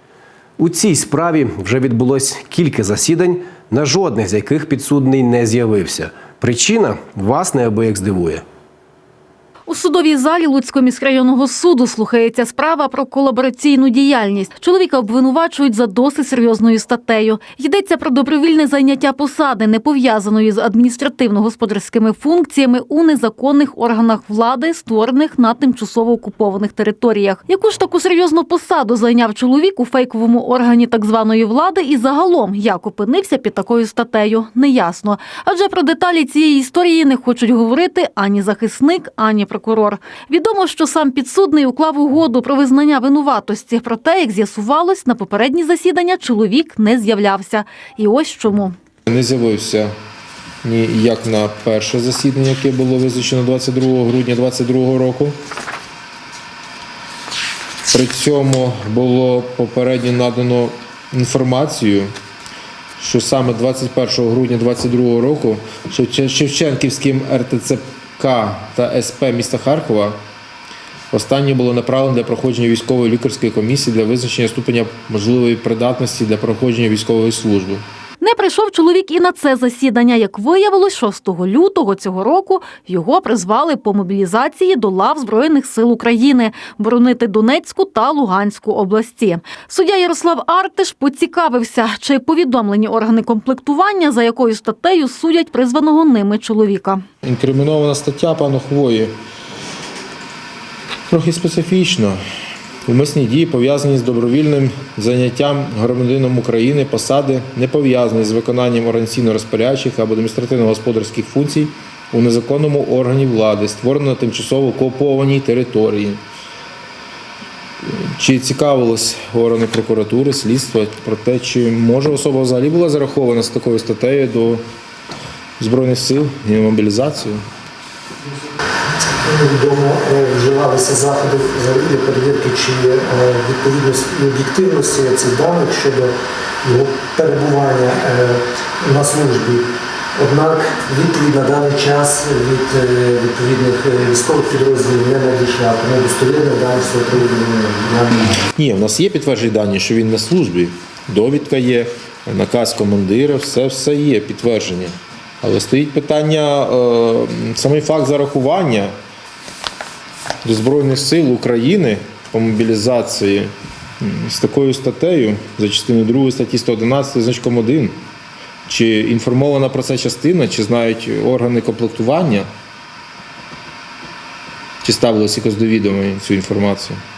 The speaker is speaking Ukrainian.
У цій справі вже відбулось кілька засідань, на жодних з яких підсудний не з'явився. Причина вас неабияк здивує. У судовій залі Луцького міськрайонного суду слухається справа про колабораційну діяльність. Чоловіка обвинувачують за досить серйозною статтею. Йдеться про добровільне зайняття посади, не пов'язаної з адміністративно-господарськими функціями у незаконних органах влади, створених на тимчасово окупованих територіях. Яку ж таку серйозну посаду зайняв чоловік у фейковому органі так званої влади, і загалом як опинився під такою статтею, неясно. Адже про деталі цієї історії не хочуть говорити ані захисник, ані прокурор. Відомо, що сам підсудний уклав угоду про визнання винуватості. Проте, як з'ясувалось, на попередні засідання чоловік не з'являвся. І ось чому. Не з'явився ні як на перше засідання, яке було визначено 22 грудня 2022 року. При цьому було попередньо надано інформацію, що саме 21 грудня 2022 року Шевче- Шевченківським РТЦК та СП міста Харкова Останнє було направлено для проходження військової лікарської комісії для визначення ступеня можливої придатності для проходження військової служби. Не прийшов чоловік і на це засідання. Як виявилось, 6 лютого цього року його призвали по мобілізації до лав Збройних сил України боронити Донецьку та Луганську області. Суддя Ярослав Артиш поцікавився, чи повідомлені органи комплектування, за якою статтею судять призваного ними чоловіка. Інкримінована стаття пану Хвої трохи специфічно. Умисні дії пов'язані з добровільним заняттям громадянином України посади, не пов'язані з виконанням організаційно-розпорядчих або адміністративно-господарських функцій у незаконному органі влади, створено на тимчасово окупованій території. Чи цікавились органи прокуратури, слідства про те, чи може особа взагалі була зарахована з такою статтею до Збройних сил і на мобілізацію? Відомо е, вживалися заходи взагалі перевірки чи е, відповідності об'єктивності цих даних щодо його перебування е, на службі. Однак відповідь на даний час від відповідних військових підрозділів не надійшла, тому достовірних даних з цього. Ні, у нас є підтверджені дані, що він на службі. Довідка є, наказ командира, все, все є підтвердження. Але стоїть питання, е, самий факт зарахування до Збройних сил України по мобілізації з такою статтею за частиною 2 статті 111 значком 1. Чи інформована про це частина, чи знають органи комплектування, чи ставилось якось до відома цю інформацію?